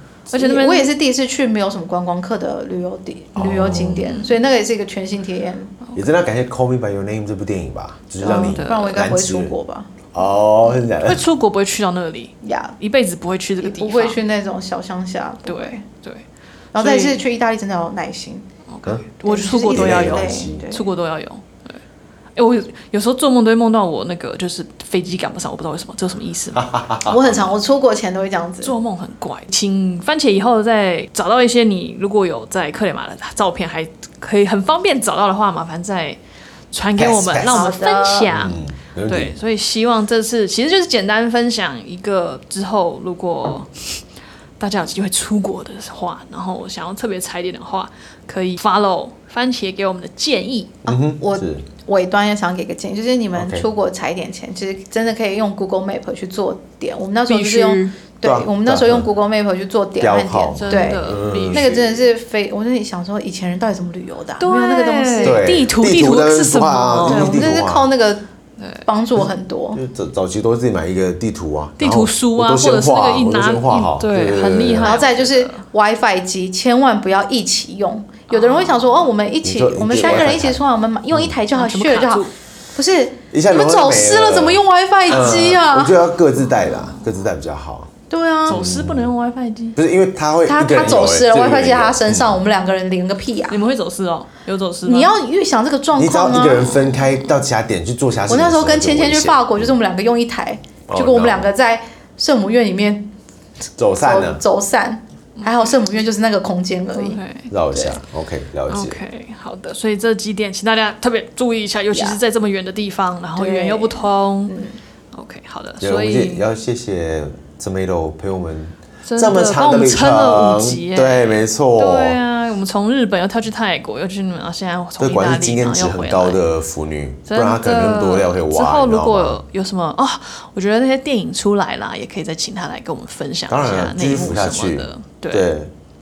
而且那边我也是第一次去没有什么观光客的旅游地、哦旅游景点，所以那个也是一个全新体验。嗯也真的要感谢《Call Me by Your Name》这部电影吧，就是让你嗯不然我应该不会出国拦吧？截哦，真的假会的？出国不会去到那里，呀，一辈子不会去这个也地方，不会去那种小乡下。对对，然后再一所次以去意大利，真的要有耐心。嗯我对出国都要就是一有直，累对对出国都要有。对，哎，我有有时候做梦都会梦到我那个就是飞机赶不上，我不知道为什么，这有什么意思吗？我很常，我出国前都会这样子。做梦很怪，请番茄以后再找到一些你如果有在克雷马的照片，还可以很方便找到的话，麻烦再传给我们 Pass，pass 让我们分享。嗯，没问对，题。所以希望这次其实就是简单分享一个之后，如果大家有机会出国的话，然后想要特别踩点的话，可以 follow 番茄给我们的建议。嗯哼，啊我是尾端也想给个建议，就是你们 OK 出国踩点前，其实真的可以用 Google Map 去做点。我们那时候就是必用须，对对啊我们那时候对用啊 Google Map 去做点标和号点，真对，的，必须那个真的嗯是非，我那里想说，以前人到底怎么旅游的啊、对没有那个东西。对地图地地图图当然是什不怕啊么？对，地我图们就是地图啊靠那个帮助我很多因。为早早期都自己买一个地图啊，地图书啊然后我都先或者是画那个一我都拿先画好，对很厉害然后再就是对啊 WiFi 机，千万不要一起用。有的人会想说，哦，我们一你起就，我们一定三个人 WiFi 一起出来，我们买用一台就好啊全部，share 就卡好住。不是，一下你们容量走没失了了，怎么用 WiFi 机嗯我啊觉？得要各自带啦，各自带比较好，对啊，走失不能用 WiFi 机，不是因为他会他一个人他走有欸失了就有，WiFi 人接他有身上，我们两个人连个屁啊你！们会走失哦，有走失吗？你要预想这个状嗯你只要况一个人啊！分开到其他点去做其他事情我的那时候跟就危芊芊去险法国，就是我们两个用一台，哦结果我们 no 两个在圣母院里面走走散了，走散，还好圣母院就是那个空间而已。 OK。绕一下，OK，了解。 OK，好的，所以这几点请大家特别注意一下，尤其 Yeah 是在这么远的地方，然后语言又不通。OK，好的，对我所们也以要谢谢 Tomato 陪我们真的这么长帮我的们旅撑了五程集，耶对，没错，对啊，我们从日本又跳去泰国，又去然后现在这从意果然大是利，经然验后值又很回高来。的腐女，不真然的她可能那么多料可以挖，之后你知如道果吗有有什么哦，我觉得那些电影出来啦，也可以再请他来跟我们分享当一然下了继内续幕扶下什么去的。，对，